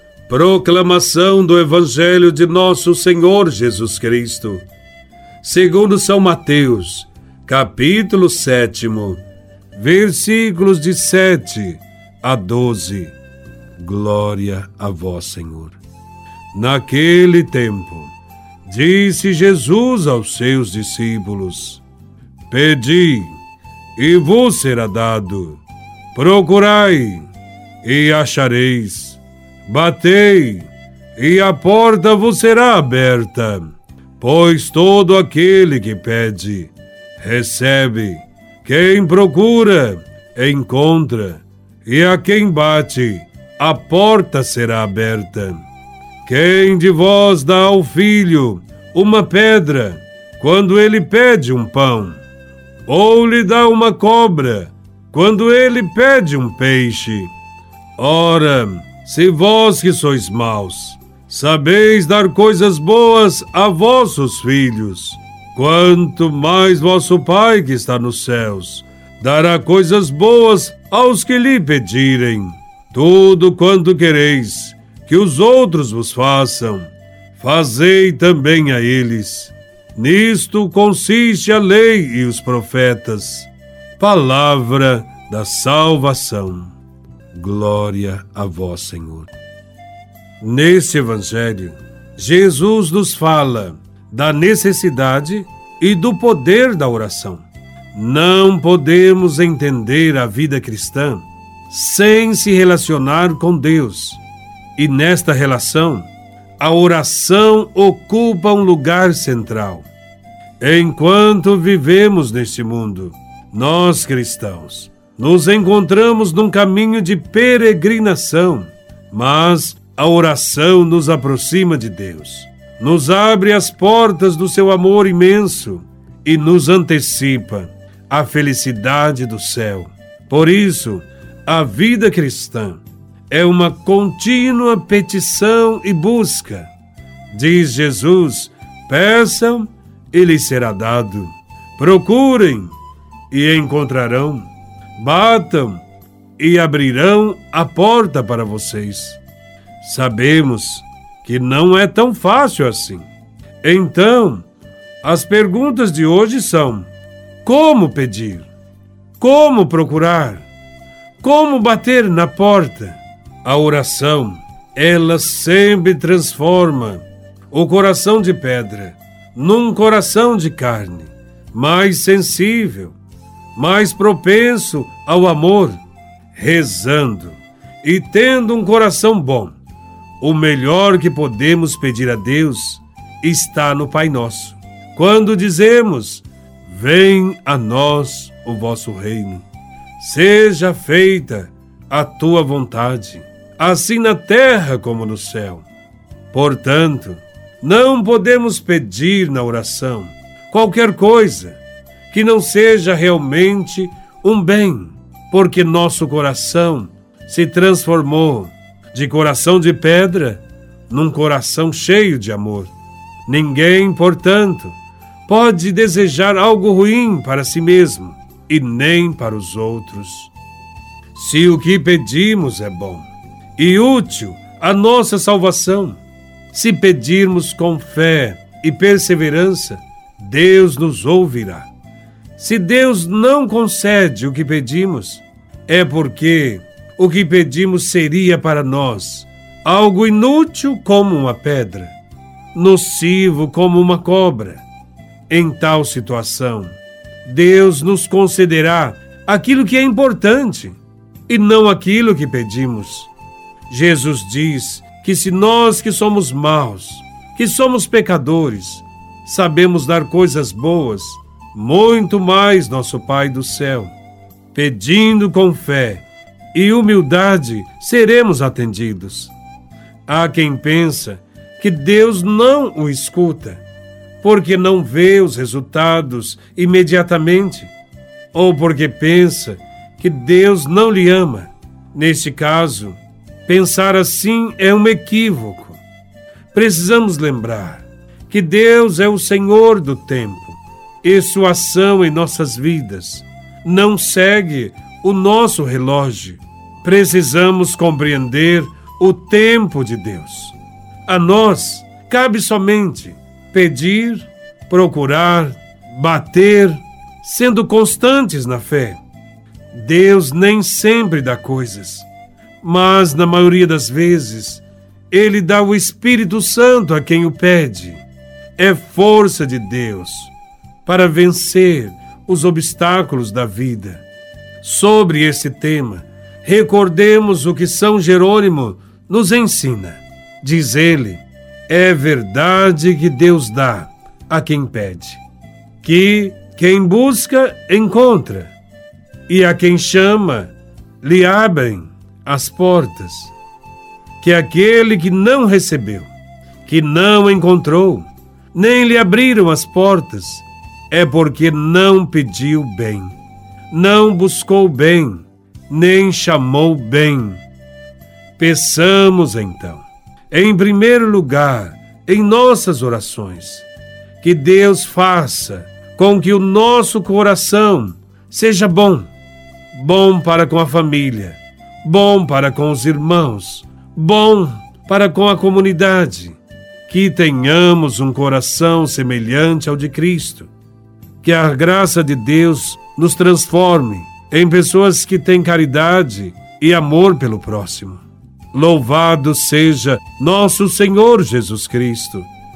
Proclamação do Evangelho de Nosso Senhor Jesus Cristo, segundo São Mateus, capítulo 7, versículos de 7 a 12. Glória a Vós, Senhor. Naquele tempo, disse Jesus aos seus discípulos: Pedi e vos será dado. Procurai e achareis. Batei e a porta vos será aberta. Pois todo aquele que pede, recebe. Quem procura, encontra. E a quem bate, a porta será aberta. Quem de vós dá ao filho uma pedra, quando ele pede um pão? Ou lhe dá uma cobra quando ele pede um peixe. Ora, se vós que sois maus, sabeis dar coisas boas a vossos filhos, quanto mais vosso Pai que está nos céus dará coisas boas aos que lhe pedirem. Tudo quanto quereis que os outros vos façam, fazei também a eles Nisto consiste a lei e os profetas. Palavra da salvação. Glória a vós, Senhor. Neste Evangelho, Jesus nos fala da necessidade e do poder da oração. Não podemos entender a vida cristã sem se relacionar com Deus. E nesta relação, a oração ocupa um lugar central. Enquanto vivemos neste mundo, nós cristãos nos encontramos num caminho de peregrinação, mas a oração nos aproxima de Deus, nos abre as portas do seu amor imenso e nos antecipa a felicidade do céu. Por isso, a vida cristã é uma contínua petição e busca. Diz Jesus: peçam e lhes será dado. Procurem e encontrarão. Batam e abrirão a porta para vocês. Sabemos que não é tão fácil assim. Então, as perguntas de hoje são: como pedir? Como procurar? Como bater na porta? A oração, ela sempre transforma o coração de pedra num coração de carne, mais sensível, mais propenso ao amor, rezando e tendo um coração bom. O melhor que podemos pedir a Deus está no Pai Nosso. Quando dizemos: Vem a nós o vosso reino, seja feita a tua vontade assim na terra como no céu. Portanto, não podemos pedir na oração qualquer coisa que não seja realmente um bem, porque nosso coração se transformou de coração de pedra num coração cheio de amor. Ninguém, portanto, pode desejar algo ruim para si mesmo e nem para os outros. Se o que pedimos é bom, e útil à nossa salvação. Se pedirmos com fé e perseverança, Deus nos ouvirá. Se Deus não concede o que pedimos, é porque o que pedimos seria para nós algo inútil como uma pedra, nocivo como uma cobra. Em tal situação, Deus nos concederá aquilo que é importante e não aquilo que pedimos. Jesus diz que se nós que somos maus, que somos pecadores, sabemos dar coisas boas, muito mais nosso Pai do céu. Pedindo com fé e humildade, seremos atendidos. Há quem pensa que Deus não o escuta, porque não vê os resultados imediatamente, ou porque pensa que Deus não lhe ama. Neste caso, Pensar assim é um equívoco. Precisamos lembrar que Deus é o Senhor do tempo e sua ação em nossas vidas não segue o nosso relógio. Precisamos compreender o tempo de Deus. A nós cabe somente pedir, procurar, bater, sendo constantes na fé. Deus nem sempre dá coisas, mas na maioria das vezes, Ele dá o Espírito Santo a quem o pede. É força de Deus para vencer os obstáculos da vida. Sobre esse tema, recordemos o que São Jerônimo nos ensina. Diz ele: é verdade que Deus dá a quem pede, que quem busca, encontra, e a quem chama, lhe abrem as portas. Que aquele que não recebeu, que não encontrou, nem lhe abriram as portas, é porque não pediu bem, não buscou bem, nem chamou bem. Peçamos então, em primeiro lugar, em nossas orações, que Deus faça com que o nosso coração seja bom, bom para com a família, bom para com os irmãos, bom para com a comunidade, que tenhamos um coração semelhante ao de Cristo, que a graça de Deus nos transforme em pessoas que têm caridade e amor pelo próximo. Louvado seja nosso Senhor Jesus Cristo,